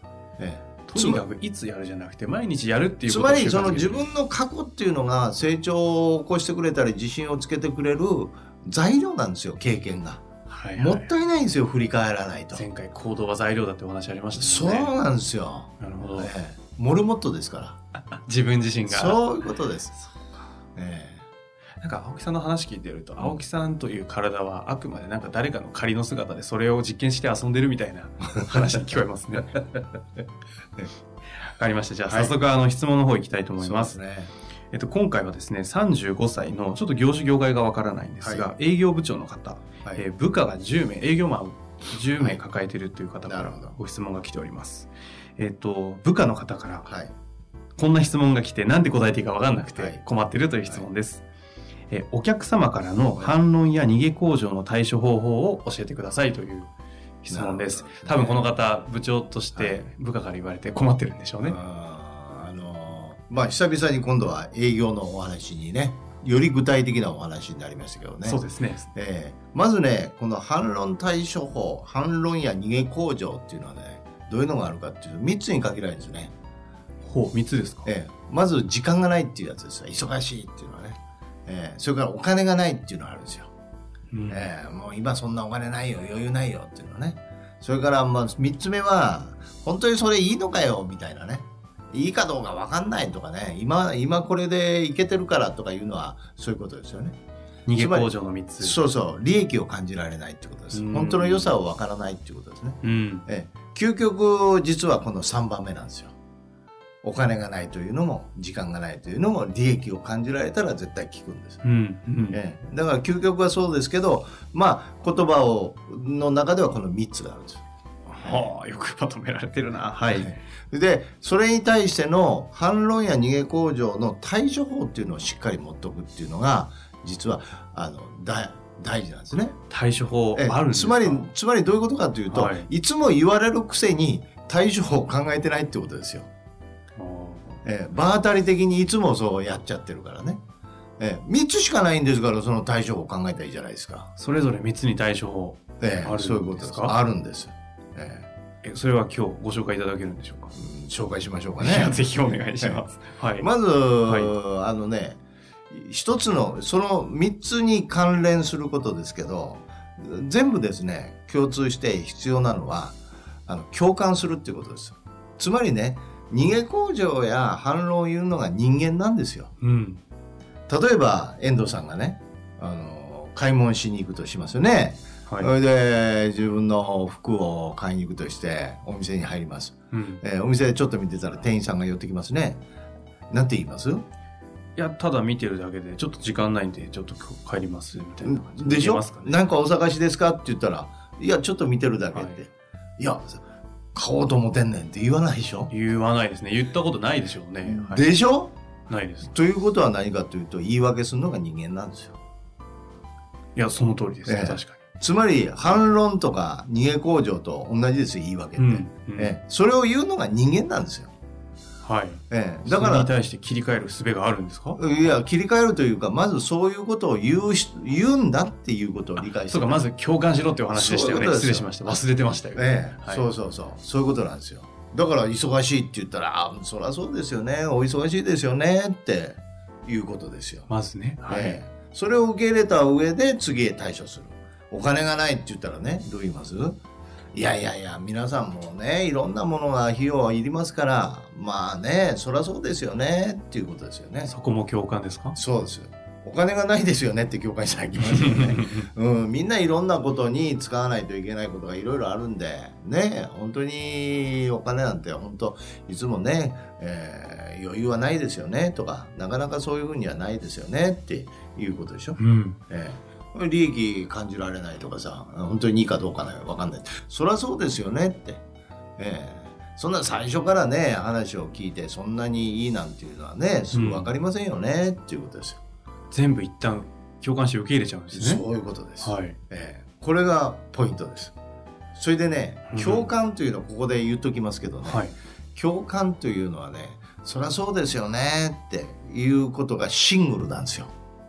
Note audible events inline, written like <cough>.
ええ、とにかくいつやるじゃなくて毎日やるっていうつことまをりその習慣づけ自て分の過去っていうのが成長を起こしてくれたり自信をつけてくれる材料なんですよ経験が、はいはいもったいないんですよ振り返らないと、前回行動は材料だってお話ありましたそうもんねなんですよ、なるほど、ええ、モルモットですか自分自身らがそういうことです、ええなんか青木さんの話聞いてると、青木さんという体はあくまでなんか誰かの仮の姿でそれを実験して遊んでるみたい <laughs> な話に聞こえますね。わかりました。じゃあはい早速あの質問の方行きたいと思います。そうですねえっと今回はですね、35歳のちょっと業種業界がわからないんですが、は営業部長の方、はいえー部下が10名、営業マン10は名い抱えてるという方かならるほどご質問が来ております。えっと部下の方からはいこんな質問が来て、なんで答えていいか分かんなくはてい困ってるという質問です。え、お客様からの反論や逃げ工場の対処方法を教えてくださいという質問ですなる。ほど多分この方、部長としはてい部下から言われて困ってるんでしょうね。あーあのーまあ久々に今度は営業のお話にねより具体的なお話になりましたけどねそうですね。ええまずねこの反論対処法反論や逃げ工場っていうのはねどういうのがあるかっていうと3つに限られるんですよね、ほう、3つですか。ええまず時間がないっていうやつですよ忙しいっていうのはね、ええそれからお金がないっていうのがあるんですようんえーもう今そんなお金ないよ余裕ないよっていうのねそれからまあ3つ目は本当にそれいいのかよみたいなねいいかどうか分かんないとかね今今これでいけてるからとかいうのはそういうことですよね逃げ工場の3つ。そうそう利益を感じられないってことですうん本当の良さを分からないっていうことですねうん。えー究極実はこの3番目なんですよお金がないというのも時間がないというのも利益を感じられたら絶対効くんですうん。うん。ええ、だから究極はそうですけど、まあ、言葉をの中ではこの3つがあるんですよ。はあ、よくまとめられてるな。はい。でそれに対しての反論や逃げ工場の対処法っていうのをしっかり持っておくっていうのが実はあのだ大事なんですね。対処法ええあるんですつかまりつまりどういうことかというと、、はいつも言われるくせに対処法を考えてないってことですよ。あええ、場当たり的にいつもそうやっちゃってるからね。ええ、3つしかないんですからその対処法を考えたらいいじゃないですか。ーそれぞれ3つに対処法。えあるんですかえ、そういうことですか。あるんです。ええ、それは今日ご紹介いただけるんでしょうかえうん紹介しましょうかいやね。ぜひお願いします。はい。まず、はあのね、一つの、その三つに関連することですけど、全部ですね、共通して必要なのは、あの、共感するっていうことです。つまりね、逃げ工場や反論を言うのが人間なんですよ。うん。例えば、遠藤さんがね、あの、買い物しに行くとしますよね。はそれで自分の服を買いに行くとしてお店に入ります、うん、えーお店でちょっと見てたら店員さんが寄ってきますねなんて言いますいやただ見てるだけでちょっと時間ないんでちょっと今日帰りますみたいな感じでし見えょますかねなんかお探しですかって言ったらいやちょっと見てるだけって、はいい、や買おうと思ってんねんって言わないでしょ、言わないですね言ったことないでしょうね、はい、でしょないですということは何かというと言い訳するのが人間なんですよいやその通りですね、ええ確かつまり反論とか逃げ工場と同じですよ言い訳って、に、うんうんえーそれを言うのが人間なんですよ、はいえーだだかかららに対して切り替える術があるんですかいや切り替えるというかまずそういうことを言うし言うんだっていうことを理解してそうかまず共感しろっていうお話でしたよねそういうことです失よ礼しました忘れてましたよ、ええはいそうそうそうそういうことなんですよだから忙しいって言ったらあそりゃそうですよねお忙しいですよねっていうことですよ、まずねはい、ええそれを受け入れた上で次へ対処するお金がないって言ったらねどう言いますいやいやいや皆さんもねいろんなものが費用はいりますからまあねそりゃそうですよねっていうことですよねそこも共感ですかそうですお金がないですよねって教会さん来ますよね、うん、みんないろんなことに使わないといけないことがいろいろあるんでね本当にお金なんて本当いつもね、えー余裕はないですよねとかなかなかそういうふうにはないですよねっていうことでしょ、うんええ利益感じられないとかさ本当にいいかどうかわかんないそりゃそうですよねって、ええそんな最初からね話を聞いてそんなにいいなんていうのはねすぐ分かりませんよね、っていうことですよ全部一旦共感して受け入れちゃうんですねそういうことです、はいええこれがポイントですそれでねうん共感というのはここで言っときますけどね、はい。共感というのはねそりゃそうですよねっていうことがシングルなんですよ、